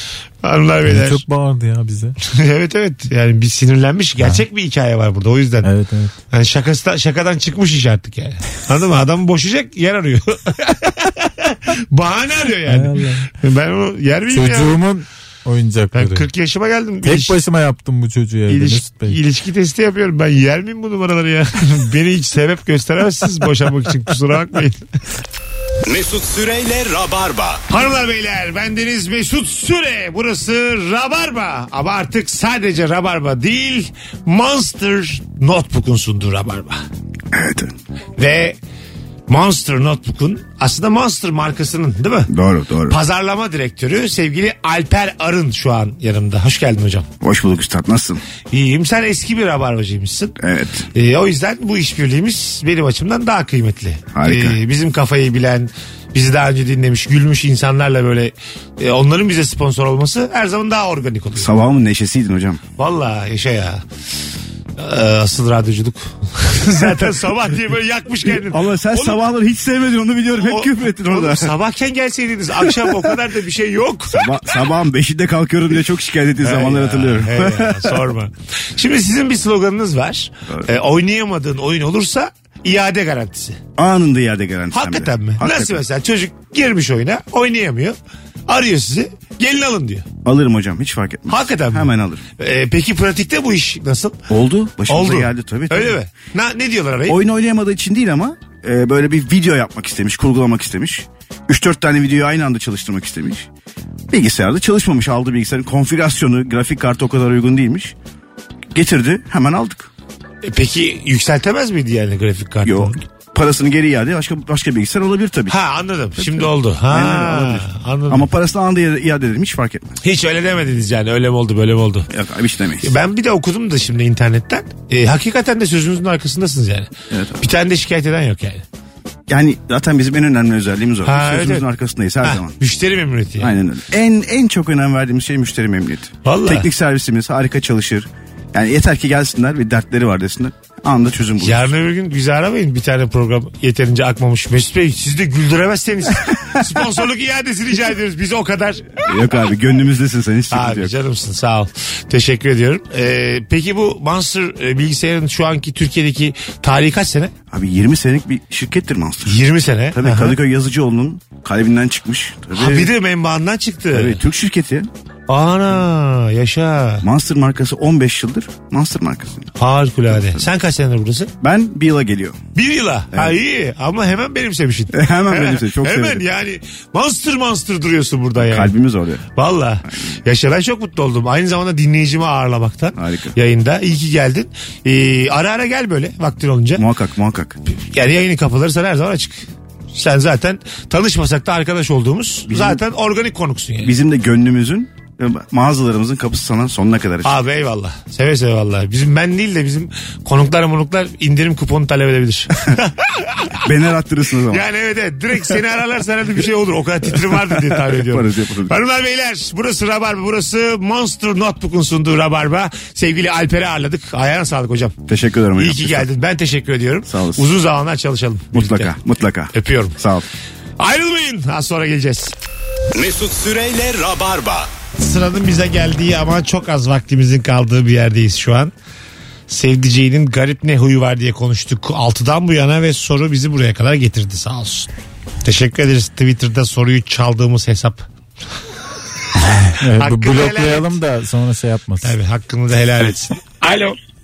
Hanımlar beyler. Çok bağırdı ya bize. evet evet. Yani bir sinirlenmiş. Gerçek bir hikaye var burada. O yüzden. Evet evet. Yani şakası da- şakadan çıkmış iş artık yani. Anladın mı? Adam boşayacak yer arıyor. Bahane arıyor yani. Ben onu yer miyim ya? Çocuğumun oyuncakları. Ben 40 yaşıma geldim. Tek İliş- başıma yaptım bu çocuğu evde İliş, Mesut Bey. ilişki testi yapıyorum. Ben yer miyim bu numaraları ya? Beni hiç sebep gösteremezsiniz boşanmak için. Kusura bakmayın. Mesut Süreyle Rabarba. Hanımlar beyler bendeniz Mesut Süre. Burası Rabarba. Ama artık sadece Rabarba değil Monster Notebook'un sunduğu Rabarba. Evet. Ve Monster Notebook'un aslında Monster markasının değil mi? Doğru doğru. Pazarlama direktörü sevgili Alper Arın şu an yanımda. Hoş geldin hocam. Hoş bulduk üstad nasılsın? İyiyim. Sen eski bir rabarbacıymışsın. Evet. Ee, o yüzden bu işbirliğimiz benim açımdan daha kıymetli. Harika. Ee, bizim kafayı bilen, bizi daha önce dinlemiş, gülmüş insanlarla böyle e, onların bize sponsor olması her zaman daha organik oluyor. Sabahımın neşesiydin hocam. Vallahi yaşa ya. Ee, asıl radyoculuk. Zaten sabah diye böyle yakmış kendini. Ama sen Oğlum, sabahları hiç sevmedin onu biliyorum. Hep küfür ettin oğlum orada. sabahken gelseydiniz akşam o kadar da bir şey yok. Sabah, sabahın beşinde kalkıyorum diye çok şikayet ettiğin Hey zamanları ya, hatırlıyorum. hey ya, sorma. Şimdi sizin bir sloganınız var. Ee, oynayamadığın oyun olursa iade garantisi. Anında iade garantisi. hem de. Hakikaten mi? Hakikaten. Nasıl mesela çocuk girmiş oyuna oynayamıyor. Arıyor sizi. Gelin alın diyor. Alırım hocam hiç fark etmez. Hakikaten mi? Hemen alırım. Ee, peki pratikte bu iş nasıl? Oldu. Başımıza Oldu. geldi tabii. tabii. Öyle mi? Na, ne diyorlar arayı? Oyun oynayamadığı için değil ama e, böyle bir video yapmak istemiş, kurgulamak istemiş. 3-4 tane videoyu aynı anda çalıştırmak istemiş. Bilgisayarda çalışmamış. Aldı bilgisayarın konfigürasyonu, grafik kartı o kadar uygun değilmiş. Getirdi, hemen aldık. E, Peki yükseltemez miydi yani grafik kartı? Yok. Parasını geri iade başka başka bilgisayar olabilir tabii. Ha anladım. Şimdi oldu. Aynen öyle, Ha, olabilir. anladım. Ama parasını anında iade edelim hiç fark etmez. Hiç öyle demediniz yani öyle mi oldu böyle mi oldu? Yok abi hiç demeyiz. Ben bir de okudum da şimdi internetten. E, hakikaten de sözünüzün arkasındasınız yani. Evet. Bir tane de şikayet eden yok yani. Yani zaten bizim en önemli özelliğimiz o. Ha, Sözümüzün evet. arkasındayız her Ha, zaman. Müşteri memnuniyeti. yani. Aynen öyle. En en çok önem verdiğimiz şey müşteri memnuniyeti. Vallahi. Teknik servisimiz harika çalışır. Yani yeter ki gelsinler bir dertleri var desinler. Anında çözüm bulur. Yarın öbür gün bizi aramayın bir tane program yeterince akmamış. Mesut Bey siz de güldüremezseniz sponsorluk iadesi rica ediyoruz. Biz o kadar. Yok abi gönlümüzdesin sen hiç sıkıntı Abi yok. canımsın sağ ol. Teşekkür ediyorum. E, peki bu Monster e, bilgisayarın şu anki Türkiye'deki tarihi kaç sene? Abi 20 senelik bir şirkettir Monster. 20 sene. Tabii Aha. Kadıköy Yazıcıoğlu'nun kalbinden çıkmış. Tabii. Ha, bir de menbaından çıktı. Tabii Türk şirketi. Ana yaşa. Monster markası 15 yıldır Monster markası. Harikulade. Sen kaç senedir buradasın? Ben bir yıla geliyor. Bir yıla. Ha iyi ama hemen benimsemişsin. Hemen benimsedim, çok Hemen sevindim. yani monster monster duruyorsun burada yani. Kalbimiz orada. Valla. Yaşa ben çok mutlu oldum. Aynı zamanda dinleyicimi ağırlamaktan. Harika. Yayında. İyi ki geldin. Ee, ara ara gel böyle vaktin olunca. Muhakkak muhakkak. Yani yayının kapıları sana her zaman açık. Sen zaten tanışmasak da arkadaş olduğumuz zaten organik konuksun yani. Bizim de gönlümüzün ve mağazalarımızın kapısı sana sonuna kadar açık. Abi eyvallah. Seve seve vallahi. Bizim ben değil de bizim konuklar monuklar indirim kuponu talep edebilir. Beni arattırırsın o zaman. Yani evet evet. Direkt seni ararlarsa herhalde bir şey olur. O kadar titrim vardı diye tahmin ediyorum. Yaparız, yaparız. Hanımlar beyler burası Rabarba. Burası Monster Notebook'un sunduğu Rabarba. Sevgili Alper'i ağırladık. Ayağına sağlık hocam. Teşekkür ederim. İyi hocam. ki geldin. Ben teşekkür ediyorum. Sağ olasın. Uzun zamanlar çalışalım. Mutlaka birlikte. mutlaka. Öpüyorum. Sağ ol. Ayrılmayın. Az sonra geleceğiz. Mesut Süreyle Rabarba. Sıranın bize geldiği ama çok az vaktimizin kaldığı bir yerdeyiz şu an. Sevdiceğinin garip ne huyu var diye konuştuk. Altıdan bu yana ve soru bizi buraya kadar getirdi sağ olsun. Teşekkür ederiz Twitter'da soruyu çaldığımız hesap. Evet, bu Hakkını helal bloklayalım da sonra şey yapmasın. Tabii hakkını da helal etsin. Alo.